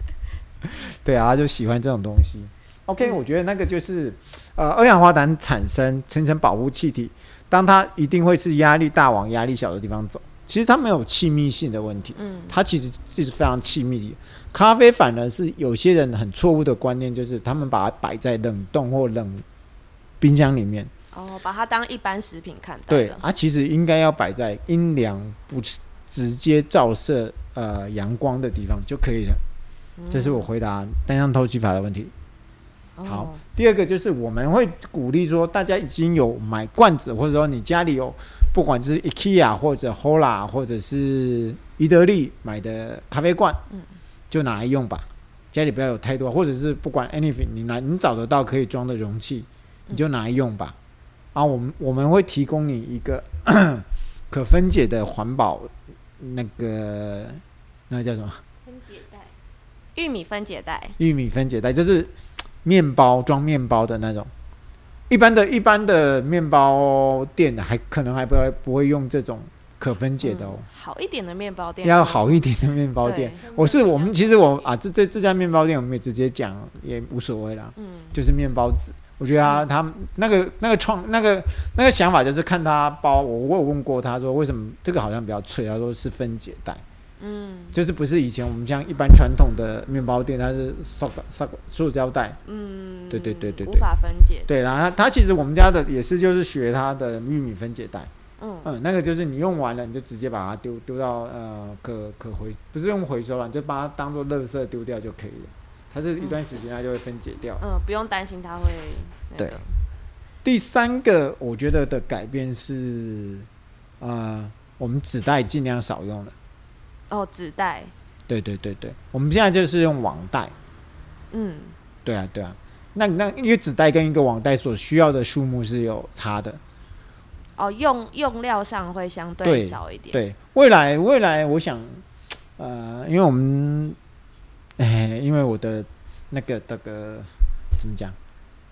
对啊，他就喜欢这种东西。OK，、嗯我觉得那个就是呃，二氧化碳产生形成保护气体，当它一定会是压力大往压力小的地方走。其实它没有气密性的问题，嗯，它其实是非常气密的。咖啡反而是有些人很错误的观念，就是他们把它摆在冷冻或冷冰箱里面。哦，把它当一般食品看待对了，啊，其实应该要摆在阴凉不直接照射呃阳光的地方就可以了。嗯这是我回答单向透气法的问题。哦好第二个就是我们会鼓励说，大家已经有买罐子，或者说你家里有，不管是 IKEA 或者 Hola 或者是宜得利买的咖啡罐，嗯就拿来用吧。家里不要有太多，或者是不管 anything，你拿你找得到可以装的容器，你就拿来用吧。啊，我们我们会提供你一个 可分解的环保那个那个叫什么分解带，玉米分解袋，玉米分解袋，就是面包装面包的那种。一般的一般的面包店还可能还不会不会用这种可分解的哦，嗯好一点的面包嗯店要好一点的面包对嗯店。分我是解我们其实我啊，带，这这这家面包店我们也直接讲也无所谓啦，嗯，就是面包子。我觉得他他那个那个创那个那个想法就是看他包，我我有问过他说为什么这个好像比较脆，他说是分解袋。嗯就是不是以前我们像一般传统的面包店，它是塑塑塑胶袋，嗯，对对对对对无法分解，对，然后它它其实我们家的也是就是学它的玉米分解袋，嗯嗯，那个就是你用完了你就直接把它丢丢到呃可可回不是用回收了，你就把它当做垃圾丢掉就可以了。它是一段时间它就会分解掉。嗯，不用担心它会那对个，第三个我觉得的改变是，呃，我们纸袋尽量少用了。哦，纸袋，对对对对，我们现在就是用网袋。嗯，对啊，对啊。那那一个纸袋跟一个网袋所需要的数目是有差的。哦，用用料上会相对对少一点，对，未来未来，我想，呃，因为我们，哎，因为我的那个那个怎么讲，